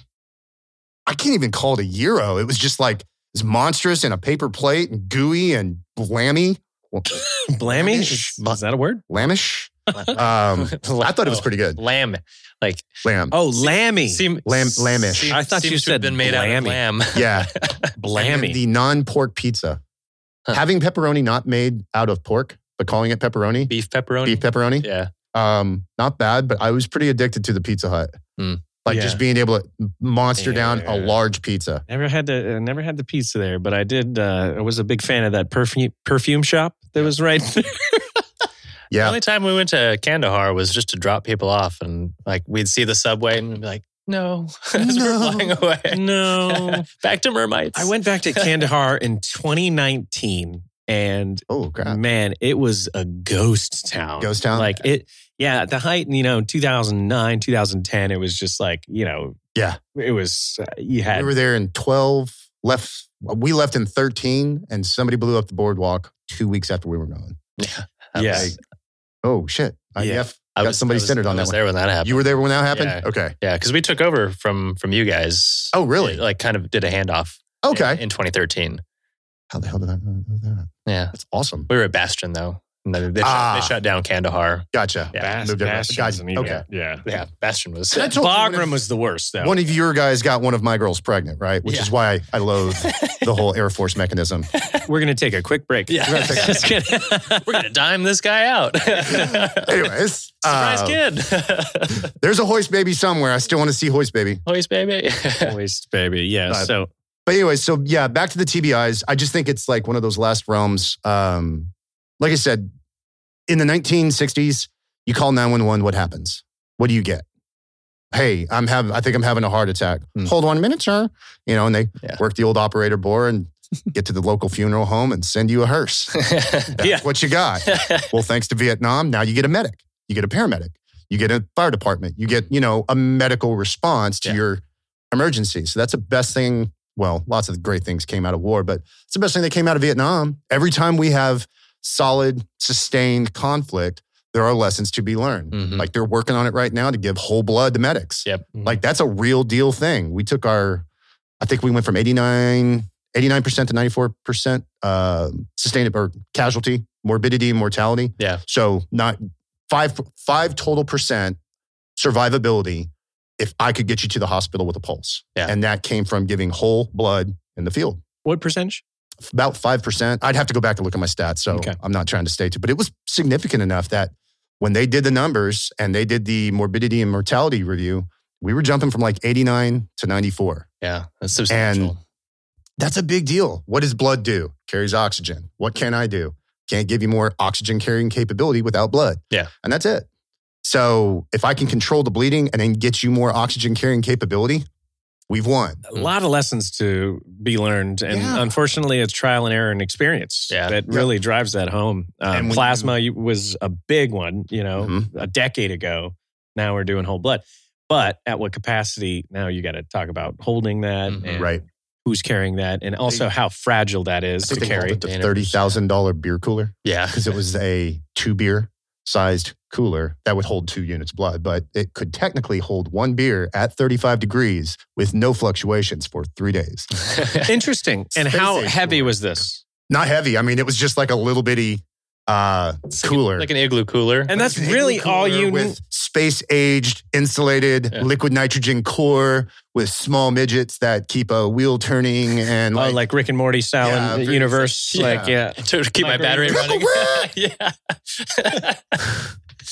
I can't even call it a gyro. It was just like it's monstrous in a paper plate and gooey and lammy, Blamish? Is that a word? lamish. Um, I thought it was pretty good. Lamb. Like Lamb. Oh, lammy. seem, Lamb- s- lambish. seem- I thought seems you to have said been made out of blammy. lamb. Yeah, And then blammy. the non-pork pizza. Huh. Having pepperoni not made out of pork, but calling it pepperoni, Beef pepperoni. beef pepperoni. Yeah. Um, not bad, but I was pretty addicted to the Pizza Hut. Mm. Like Yeah. just being able to monster down a Yeah. large pizza. Never had the uh, never had the pizza there, but I did. Uh, I was a big fan of that perfume perfume shop that was right. there. The Yeah. only time we went to Kandahar was just to drop people off and like we'd see the subway and we'd be like, no, as we're No. flying away. no, Back to Mermites. I went back to Kandahar in 2019, and Oh crap. man, it was a ghost town. Ghost town. like it. Yeah, at the height, you know, 2009, 2010, it was just like you know. Yeah. it was. Uh, you had we were there in 12 left we left in 13 and somebody blew up the boardwalk two weeks after we were gone I yeah. was- oh shit Yeah. IDF I got was, somebody I was, centered on I that was one. there when that happened. you were there when that happened Yeah. okay yeah, because we took over from from you guys. oh really Like kind of did a handoff. okay In, in 2013. how the hell did i know that Yeah, that's awesome we were at Bastion though. And then they, Ah. shot, they shot down Kandahar. gotcha Yeah. Bas- Moved everyone. Bastions Guys, and even- okay. E yeah. Yeah, Bastion was. And I told you one Bagram of- was the worst though. one of your guys got one of my girls pregnant right which Yeah. is why i loathe the whole air force mechanism We're gonna take a quick break. Yeah. We're gonna take a- Just kidding. We're gonna dime this guy out. Surprise anyways uh, kid. there's a hoist baby somewhere i still want to see hoist baby Voice baby. Waste, baby. Yeah. Uh, so But anyway, so yeah, back to the TBIs. I just think it's like one of those last realms. Um, like I said, in the 1960s, you call 911, what happens? What do you get? Hey, I'm having. I think I'm having a heart attack. Hmm. Hold on a minute, sir. You know, and they Yeah. work the old operator bore and get to the local funeral home and send you a hearse. That's Yeah. what you got. Well, thanks to Vietnam, now you get a medic, you get a paramedic, you get a fire department, you get, you know, a medical response to Yeah. your emergency. So that's the best thing. Well, lots of great things came out of war, but it's the best thing that came out of Vietnam. Every time we have solid, sustained conflict, there are lessons to be learned. Mhm. Like they're working on it right now to give whole blood to medics. Yep. Mm, Like that's a real deal thing. We took our, I think we went from 89, 89% to 94% uh, sustained or casualty, morbidity, and mortality. Yeah. So not five, five total percent survivability if I could get you to the hospital with a pulse. Yeah. And that came from giving whole blood in the field. what percentage? About 5%. I'd have to go back and look at my stats. So Okay. I'm not trying to stay to, but it was significant enough that when they did the numbers and they did the morbidity and mortality review, we were jumping from like 89 to 94. yeah, that's substantial. That's a big deal. What does blood do? Carries oxygen. What can I do? Can't give you more oxygen carrying capability without blood. Yeah. And that's it. So if I can control the bleeding and then get you more oxygen carrying capability, we've won. a lot of lessons to be learned. And Yeah. unfortunately, it's trial and error and experience Yeah. that Yeah. really drives that home. And Um, when plasma you- was a big one, you know, Mm-hmm. a decade ago. Now we're doing whole blood. But at what capacity? Now you got to talk about holding that Mhm. and Right. who's carrying that and also how fragile that is I to think they called carry. it the Dana. $30,000 beer cooler. Yeah. because it was a two beer sized cooler that would hold two units blood, but it could technically hold one beer at 35 degrees with no fluctuations for three days. Interesting. And Space how age heavy cooler. was this? Not heavy. I mean, it was just like a little bitty uh, It's like a- cooler. Like an igloo cooler. And that's It's an igloo really all cooler you with space aged insulated Yeah. liquid nitrogen core with small midgets that keep a wheel turning and Oh, like, like, Rick and Morty style Yeah, in the pretty- universe. yeah. Like, yeah. to keep my battery Microwave. running. Microwave! yeah.